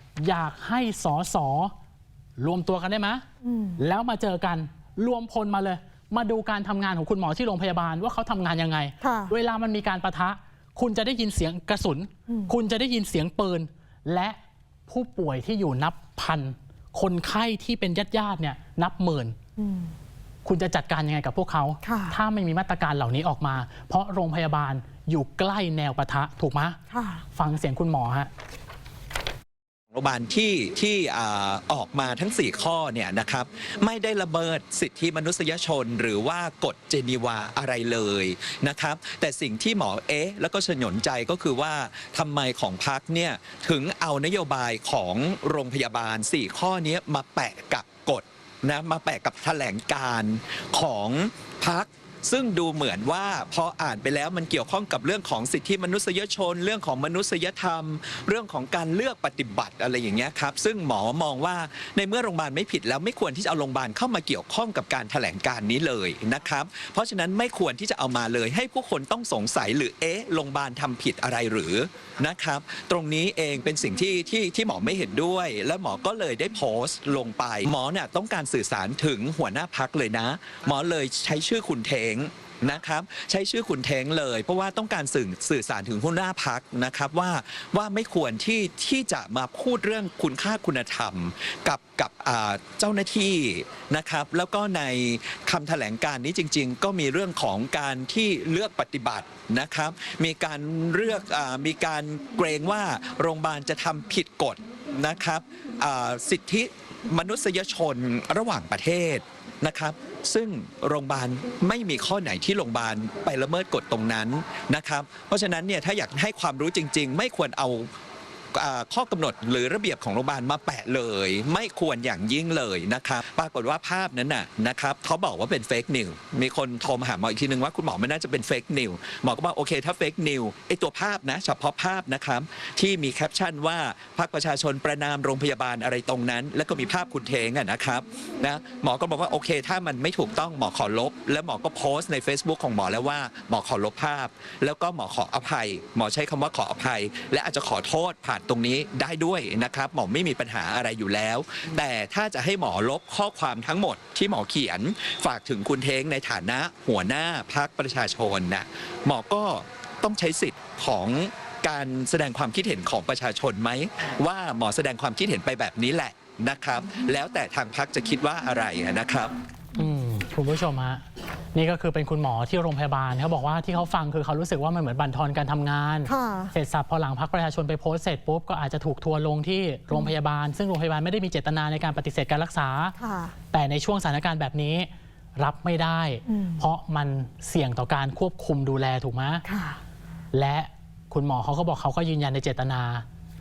อยากให้สอสอรวมตัวกันได้ไหมอืมแล้วมาเจอกันรวมพลมาเลย มาดูการทำงานของคุณหมอที่โรงพยาบาลว่าเขาทำงานยังไงค่ะเวลามันมีการประทะ คุณจะได้ยินเสียงกระสุนอืมคุณจะได้ยินเสียงปืน และผู้ป่วยที่อยู่นับพัน คนไข้ที่เป็นญาติญาติๆเนี่ยนับหมื่นอืม คุณจะจัดการยังไงกับพวกเขาค่ะถ้าไม่มีมาตรการเหล่านี้ออกมา เพราะโรงพยาบาลอยู่ใกล้แนวปะทะถูกไหมค่ะฟังเสียงคุณหมอฮะโรงพยาบาลที่ที่อ่าออกมาทั้ง 4 ข้อเนี่ยนะครับไม่ได้ละเมิดสิทธิมนุษยชน หรือว่ากฎเจนีวาอะไรเลยนะครับ แต่สิ่งที่หมอเอ๊ะแล้วก็ฉนนใจก็คือว่าทำไมของพักเนี่ยถึงเอานโยบายของโรงพยาบาล 4 ข้อนี้มาแปะกับกฎ นะมาแปะกับแถลงการของพัก ซึ่งดูเหมือนว่าพออ่านไปแล้วมันเกี่ยวข้องกับเรื่องของสิทธิมนุษยชน เรื่องของมนุษยธรรม เรื่องของการเลือกปฏิบัติอะไรอย่างเงี้ยครับ ซึ่งหมอมองว่าในเมื่อโรงพยาบาลไม่ผิดแล้วไม่ควรที่จะเอาโรงพยาบาลเข้ามาเกี่ยวข้องกับการแถลงการนี้เลยนะครับ เพราะฉะนั้นไม่ควรที่จะเอามาเลย ให้ผู้คนต้องสงสัยหรือเอ๊ะโรงพยาบาลทำผิดอะไรหรือนะครับ ตรงนี้เองเป็นสิ่งที่ที่ที่หมอไม่เห็นด้วย และหมอก็เลยได้โพสต์ลงไป หมอเนี่ยต้องการสื่อสารถึงหัวหน้าพักเลยนะ หมอเลยใช้ชื่อคุณเทงนะครับใช้ชื่อคุณเท้งเลย เพราะว่าต้องการสื่อสื่อสารถึงหัวหน้าพักนะครับว่าว่าไม่ควรที่ที่จะมาพูดเรื่องคุณค่าคุณธรรม กับกับเจ้าหน้าที่นะครับ แล้วก็ในคำแถลงการนี้จริง ๆ ก็มีเรื่องของการที่เลือกปฏิบัตินะครับ มีการเลือกอมีการเกรงว่าโรงพยาบาลจะทำผิดกฎนะครับสิทธิมนุษยชนระหว่างประเทศ นะครับ ซึ่งโรงพยาบาลไม่มีข้อไหนที่โรงพยาบาลไปละเมิดกฎตรงนั้นนะครับ เพราะฉะนั้นเนี่ยถ้าอยากให้ความรู้จริง ๆ ไม่ควรเอา ข้อกำหนดหรือระเบียบของโรงพยาบาลมาแปะเลย ไม่ควรอย่างยิ่งเลยนะครับปรากฏว่าภาพนั้นน่ะนะครับเขาบอกว่าเป็นเฟกนิวมีคนโทรมาหาหมออีกทีนึงว่าคุณหมอไม่น่าจะเป็นเฟกนิวหมอก็บอกโอเคถ้าเฟกนิวไอตัวภาพนะเฉพาะภาพนะครับที่มีแคปชั่นว่าพรรคประชาชนประนามโรงพยาบาลอะไรตรงนั้น แล้วก็มีภาพคุณเทงอะนะครับนะหมอก็บอกว่าโอเคถ้ามันไม่ถูกต้องหมอขอลบ แล้วหมอก็โพสต์ใน Facebook ของหมอแล้วว่าหมอขอลบภาพ แล้วก็หมอขออภัย หมอใช้คำว่าขออภัย และอาจจะขอโทษผ่านตรงนี้ได้ด้วยนะครับหมอไม่มีปัญหาอะไรอยู่แล้ว แต่ถ้าจะให้หมอลบข้อความทั้งหมดที่หมอเขียนฝากถึงคุณเทงในฐานะหัวหน้าพักประชาชนนะหมอก็ต้องใช้สิทธิ์ของการแสดงความคิดเห็นของประชาชนไหม ว่าหมอแสดงความคิดเห็นไปแบบนี้แหละนะครับ แล้วแต่ทางพักจะคิดว่าอะไรนะครับ อืมคุณผู้ชมฮะ นี่ก็คือเป็นคุณหมอที่โรงพยาบาลเขาบอกว่าที่เขาฟังคือเขารู้สึกว่ามันเหมือนบั่นทอนการทำงาน ค่ะ เสร็จสับพอหลังพักประชาชนไปโพสต์เสร็จปุ๊บก็อาจจะถูกทัวร์ลงที่โรงพยาบาล ซึ่งโรงพยาบาลไม่ได้มีเจตนาในการปฏิเสธการรักษา ค่ะ แต่ในช่วงสถานการณ์แบบนี้รับไม่ได้ อืม เพราะมันเสี่ยงต่อการควบคุมดูแลถูกไหมค่ะ และคุณหมอเขาก็บอกเขาก็ยืนยันในเจตนา